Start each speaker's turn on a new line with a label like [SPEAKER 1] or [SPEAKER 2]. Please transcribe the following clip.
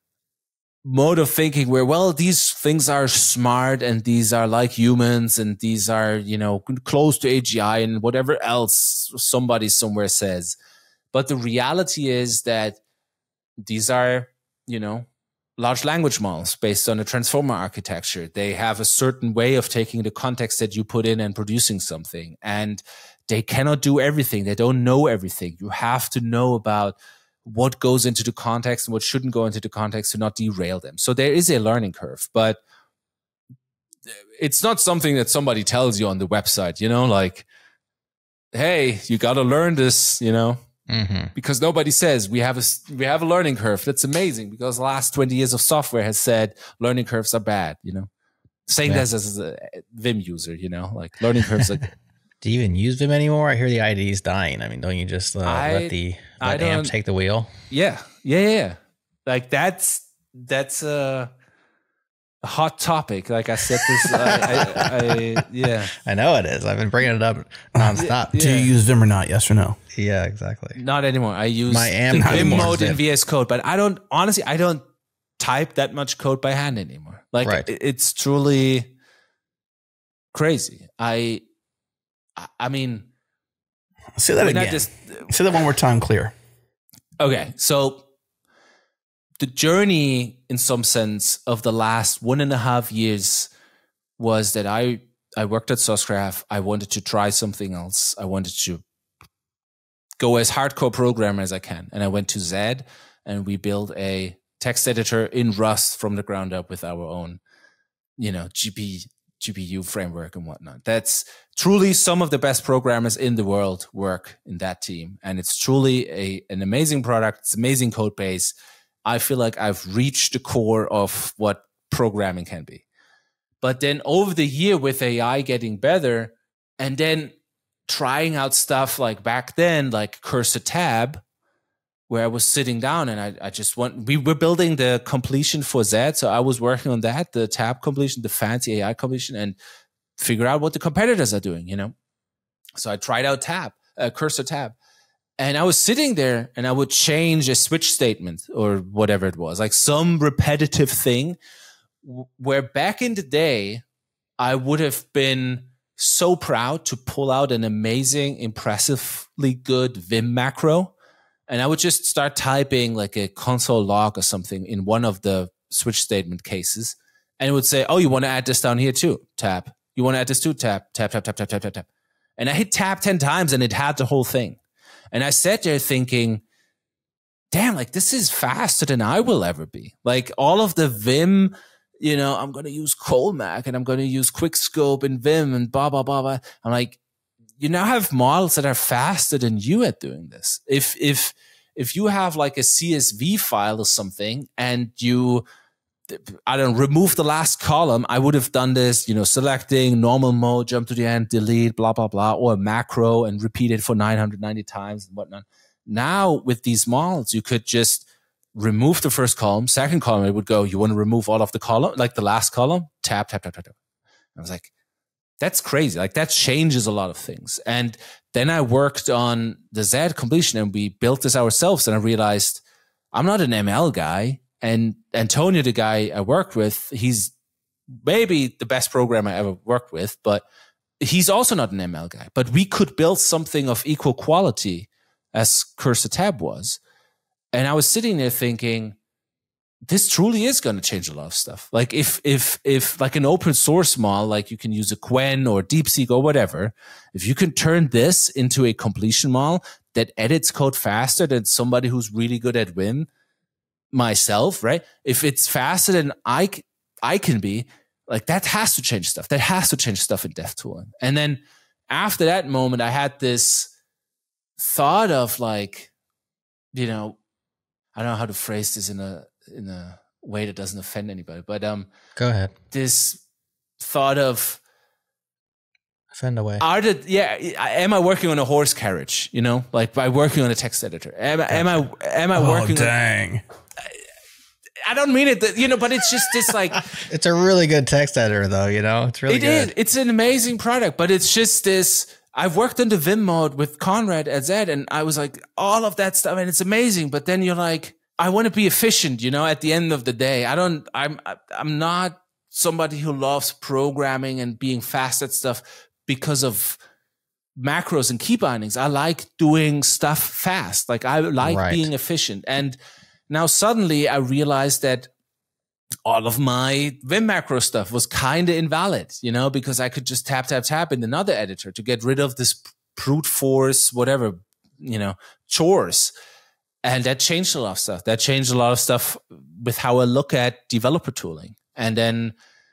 [SPEAKER 1] mode of thinking where, well, these things are smart and these are like humans and these are, you know, close to AGI and whatever else somebody somewhere says. But the reality is that these are, you know, large language models based on a transformer architecture. They have a certain way of taking the context that you put in and producing something. And they cannot do everything. They don't know everything. You have to know about what goes into the context and what shouldn't go into the context to not derail them. So there is a learning curve, but it's not something that somebody tells you on the website, you know, like, hey, you got to learn this, you know, mm-hmm. because nobody says we have a we have a learning curve. That's amazing because the last twenty years of software has said learning curves are bad, you know. Saying yeah. as as a Vim user, you know, like learning curves are
[SPEAKER 2] Do you even use Vim anymore? I hear the IDE is dying. I mean, don't you just uh, I, let the let AMP take the wheel?
[SPEAKER 1] Yeah, yeah, yeah. Like that's that's a, a hot topic. Like I said, this. I, I, I, yeah,
[SPEAKER 2] I know it is. I've been bringing it up nonstop.
[SPEAKER 3] Yeah. Do you use Vim or not? Yes or no?
[SPEAKER 2] Yeah, exactly.
[SPEAKER 1] Not anymore. I use my AMP Vim mode in VS Code, but I don't honestly. I don't type that much code by hand anymore. Like right. it's truly crazy. I I mean,
[SPEAKER 3] say that again. Just, say that one more time, clear.
[SPEAKER 1] Okay, so the journey, in some sense, of the last one and a half years was that I I worked at Sourcegraph. I wanted to try something else. I wanted to go as hardcore programmer as I can, and I went to Zed, and we built a text editor in Rust from the ground up with our own, you know, GP GPU framework and whatnot. That's truly some of the best programmers in the world work in that team. And it's truly a, an amazing product. It's amazing code base. I feel like I've reached the core of what programming can be. But then over the year with AI getting better and then trying out stuff like back then, like Cursor Tab, where I was sitting down and I, I just want, we were building the completion for Zed. So I was working on that, the tab completion, the fancy AI completion and figure out what the competitors are doing, you know? So I tried out tab, uh, cursor tab. And I was sitting there and I would change a switch statement or whatever it was, like some repetitive thing where back in the day, I would have been so proud to pull out an amazing, impressively good Vim macro and I would just start typing like a console log or something in one of the switch statement cases. And it would say, Oh, you want to add this down here too? Tap. You want to add this too? Tap, tap, tap, tap, tap, tap, tap. And I hit tap 10 times and it had the whole thing. And I sat there thinking, damn, like this is faster than I will ever be. Like all of the Vim, you know, I'm going to use Colemak and I'm going to use Quickscope and Vim and blah, blah, blah, blah. I'm like, you now have models that are faster than you at doing this. If if if you have like a CSV file or something and you I don't remove the last column, I would have done this, you know, selecting normal mode, jump to the end, delete, blah, blah, blah, or macro and repeat it for 990 times and whatnot. Now with these models, you could just remove the first column, second column, it would go, you want to remove all of the column, like the last column, tap, tap, tap, tap, tap. I was like, that's crazy. Like that changes a lot of things. And then I worked on the Zed completion and we built this ourselves. And I realized I'm not an ML guy. And Antonio, the guy I worked with, he's maybe the best programmer I ever worked with, but he's also not an ML guy. But we could build something of equal quality as Cursor Tab was. And I was sitting there thinking, this truly is going to change a lot of stuff. Like if if if like an open source model, like you can use a Qwen or DeepSeek or whatever, if you can turn this into a completion model that edits code faster than somebody who's really good at Vim, myself, right? If it's faster than I I can be, like that has to change stuff. That has to change stuff in DevTooling. And then after that moment, I had this thought of like, you know, I don't know how to phrase this in a in a way that doesn't offend anybody. But um,
[SPEAKER 2] go ahead.
[SPEAKER 1] This thought of
[SPEAKER 2] offend away.
[SPEAKER 1] Are the yeah? Am I working on a horse carriage? You know, like by working on a text editor. Am, gotcha. am I am I oh, working?
[SPEAKER 3] Dang. On,
[SPEAKER 1] I don't mean it, that, you know, but it's just this like.
[SPEAKER 2] it's a really good text editor, though. You know, it's really. It good. is.
[SPEAKER 1] It's an amazing product, but it's just this. I've worked in the Vim mode with Conrad at Zed, and I was like, all of that stuff, and it's amazing. But then you're like, I want to be efficient, you know, at the end of the day. I don't, I'm, I'm not somebody who loves programming and being fast at stuff because of macros and key bindings. I like doing stuff fast. Like I like right. being efficient. And now suddenly I realized that all of my Vim macro stuff was kind of invalid, you know, because I could just tap, tap, tap in another editor to get rid of this brute force, whatever, you know, chores. And that changed a lot of stuff. That changed a lot of stuff with how I look at developer tooling. And then